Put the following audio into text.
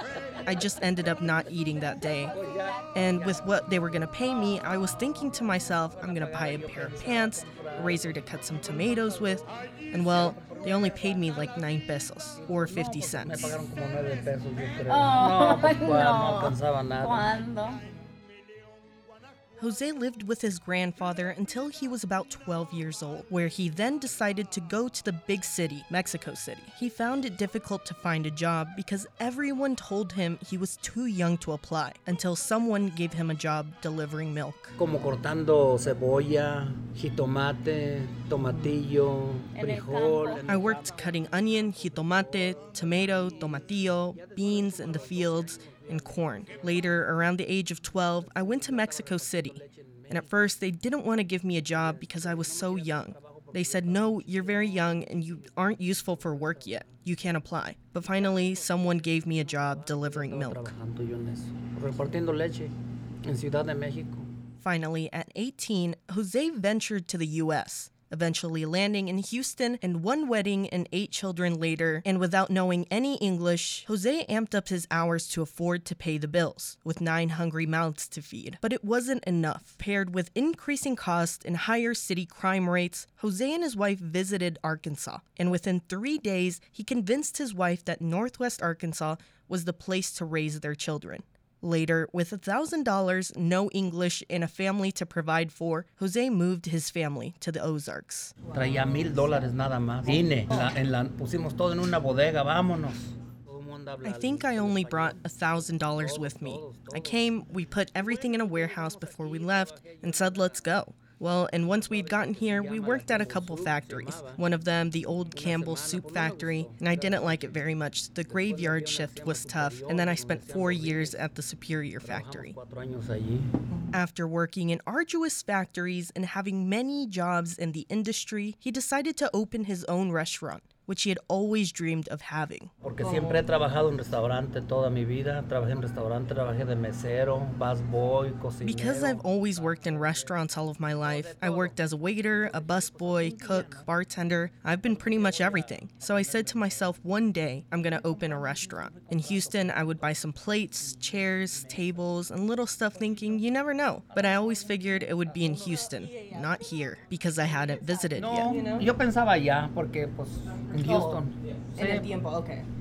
I just ended up not eating that day. And with what they were gonna pay me, I was thinking to myself, I'm gonna buy a pair of pants, a razor to cut some tomatoes with, and well, they only paid me like 9 pesos or 50 cents. Oh, no. Jose lived with his grandfather until he was about 12 years old, where he then decided to go to the big city, Mexico City. He found it difficult to find a job because everyone told him he was too young to apply until someone gave him a job delivering milk. Como cortando cebolla, jitomate, tomatillo, frijol. I worked cutting onion, jitomate, tomato, tomatillo, beans in the fields, and corn. Later, around the age of 12, I went to Mexico City. And at first, they didn't want to give me a job because I was so young. They said, No, you're very young and you aren't useful for work yet. You can't apply. But finally, someone gave me a job delivering milk. Finally, at 18, Jose ventured to the US, eventually landing in Houston and one wedding and eight children later. And without knowing any English, Jose amped up his hours to afford to pay the bills, with nine hungry mouths to feed. But it wasn't enough. Paired with increasing costs and higher city crime rates, Jose and his wife visited Arkansas. And within three days, he convinced his wife that Northwest Arkansas was the place to raise their children. Later, with $1,000, no English, and a family to provide for, Jose moved his family to the Ozarks. Traía mil dólares nada más. Vine, en la- pusimos todo en una bodega, vámonos. Todo el mundo habla I think I only brought $1,000 with me. I came, we put everything in a warehouse before we left, and said, let's go. Well, and once we'd gotten here, we worked at a couple factories. One of them, the old Campbell Soup Factory, and I didn't like it very much. The graveyard shift was tough, and then I spent four years at the Superior Factory. After working in arduous factories and having many jobs in the industry, he decided to open his own restaurant, which he had always dreamed of having. Porque siempre he trabajado en restaurante toda mi vida. Trabajé en restaurante, trabajé de mesero, busboy, cocinero. Because I've always worked in restaurants all of my life, I worked as a waiter, a busboy, cook, bartender. I've been pretty much everything. So I said to myself, one day I'm gonna open a restaurant. In Houston, I would buy some plates, chairs, tables, and little stuff thinking, you never know. But I always figured it would be in Houston, not here, because I hadn't visited No, yet. yo pensaba allá, porque pues en oh. Houston. Sí, tiempo, okay.